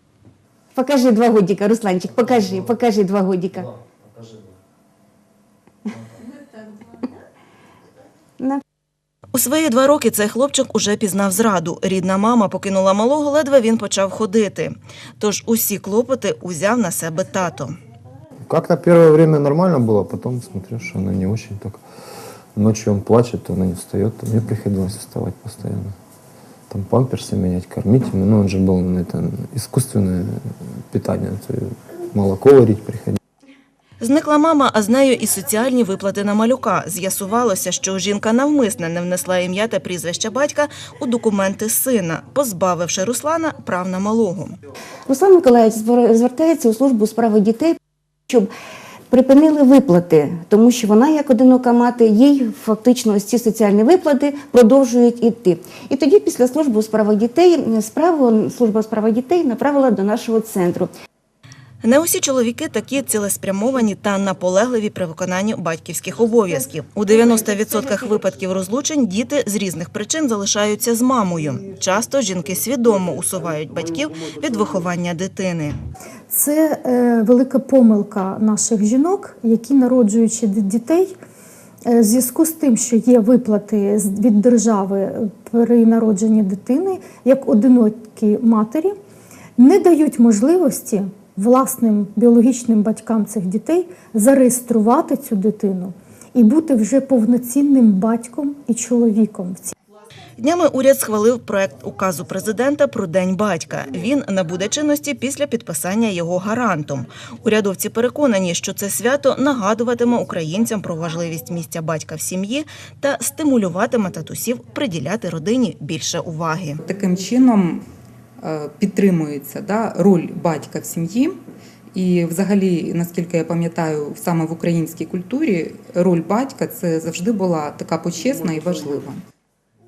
Покажи два годика, Русланчик, покажи, покажи два годика. На. У свої два роки цей хлопчик уже пізнав зраду. Рідна мама покинула малого, ледве він почав ходити. Тож усі клопоти узяв на себе тато. Як на перше время нормально було, потом смотрю, що она не очень так. Ночью плаче, то вона не встает. Мені приходилось вставати постійно. Там памперси менять, кормить. Ну, він же был на это искусственное питание. Молоко варить приходить. Зникла мама, а з нею і соціальні виплати на малюка. З'ясувалося, що жінка навмисне не внесла ім'я та прізвище батька у документи сина, позбавивши Руслана прав на малого. Руслан Миколаївич звертається у службу справи дітей, щоб припинили виплати, тому що вона, як одинока мати, їй фактично ось ці соціальні виплати продовжують іти. І тоді, після служби у справах дітей, справу служба у справах дітей направила до нашого центру. Не усі чоловіки такі цілеспрямовані та наполегливі при виконанні батьківських обов'язків. У 90% випадків розлучень діти з різних причин залишаються з мамою. Часто жінки свідомо усувають батьків від виховання дитини. Це е, велика помилка наших жінок, які народжуючи дітей, е, в зв'язку з тим, що є виплати від держави при народженні дитини, як одинокі матері, не дають можливості власним біологічним батькам цих дітей зареєструвати цю дитину і бути вже повноцінним батьком і чоловіком Днями уряд схвалив проект указу президента про День батька. Він набуде чинності після підписання його гарантом. Урядовці переконані, що це свято нагадуватиме українцям про важливість місця батька в сім'ї та стимулюватиме татусів приділяти родині більше уваги. Таким чином підтримується да, роль батька в сім'ї. І, взагалі, наскільки я пам'ятаю, саме в українській культурі роль батька це завжди була така почесна і важлива.